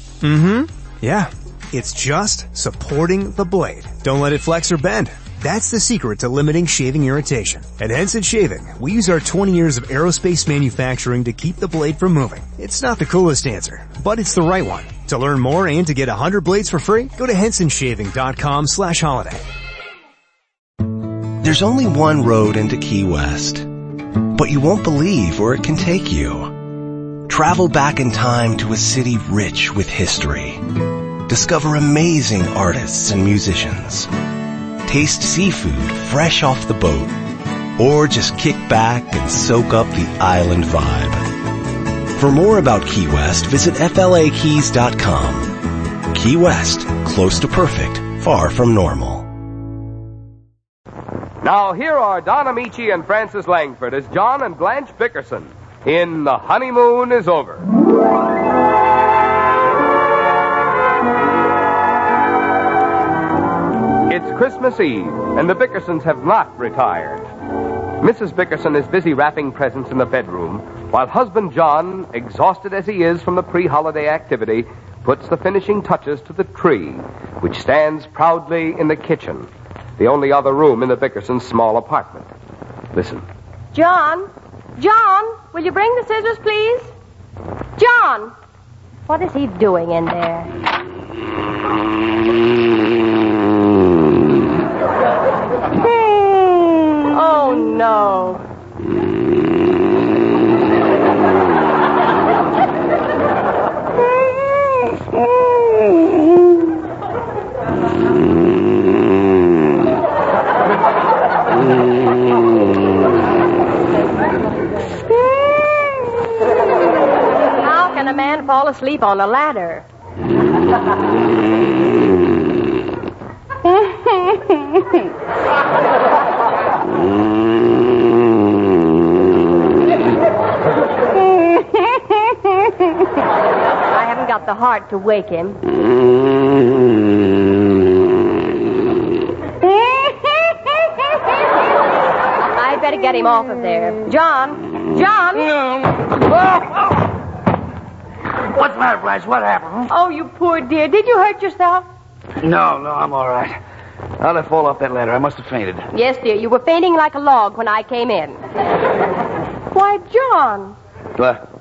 Mm-hmm. Yeah. It's just supporting the blade. Don't let it flex or bend. That's the secret to limiting shaving irritation. At Henson Shaving, we use our 20 years of aerospace manufacturing to keep the blade from moving. It's not the coolest answer, but it's the right one. To learn more and to get 100 blades for free, go to hensonshaving.com slash holiday. There's only one road into Key West, but you won't believe where it can take you. Travel back in time to a city rich with history. Discover amazing artists and musicians. Taste seafood fresh off the boat. Or just kick back and soak up the island vibe. For more about Key West, visit flakeys.com. Key West, close to perfect, far from normal. Now, here are Don Amici and Francis Langford as John and Blanche Bickerson in The Honeymoon is Over. It's Christmas Eve, and the Bickersons have not retired. Mrs. Bickerson is busy wrapping presents in the bedroom, while husband John, exhausted as he is from the pre holiday activity, puts the finishing touches to the tree, which stands proudly in the kitchen, the only other room in the Bickersons' small apartment. Listen. John? John, will you bring the scissors, please? John! What is he doing in there? Oh, no. How can a man fall asleep on a ladder? I haven't got the heart to wake him. I better get him off of there. John! John! What's the matter, Blanche? What happened? Oh, you poor dear. Did you hurt yourself? No, no, I'm all right. How'd I fall off that ladder? I must have fainted. Yes, dear. You were fainting like a log when I came in. Why, John, Well,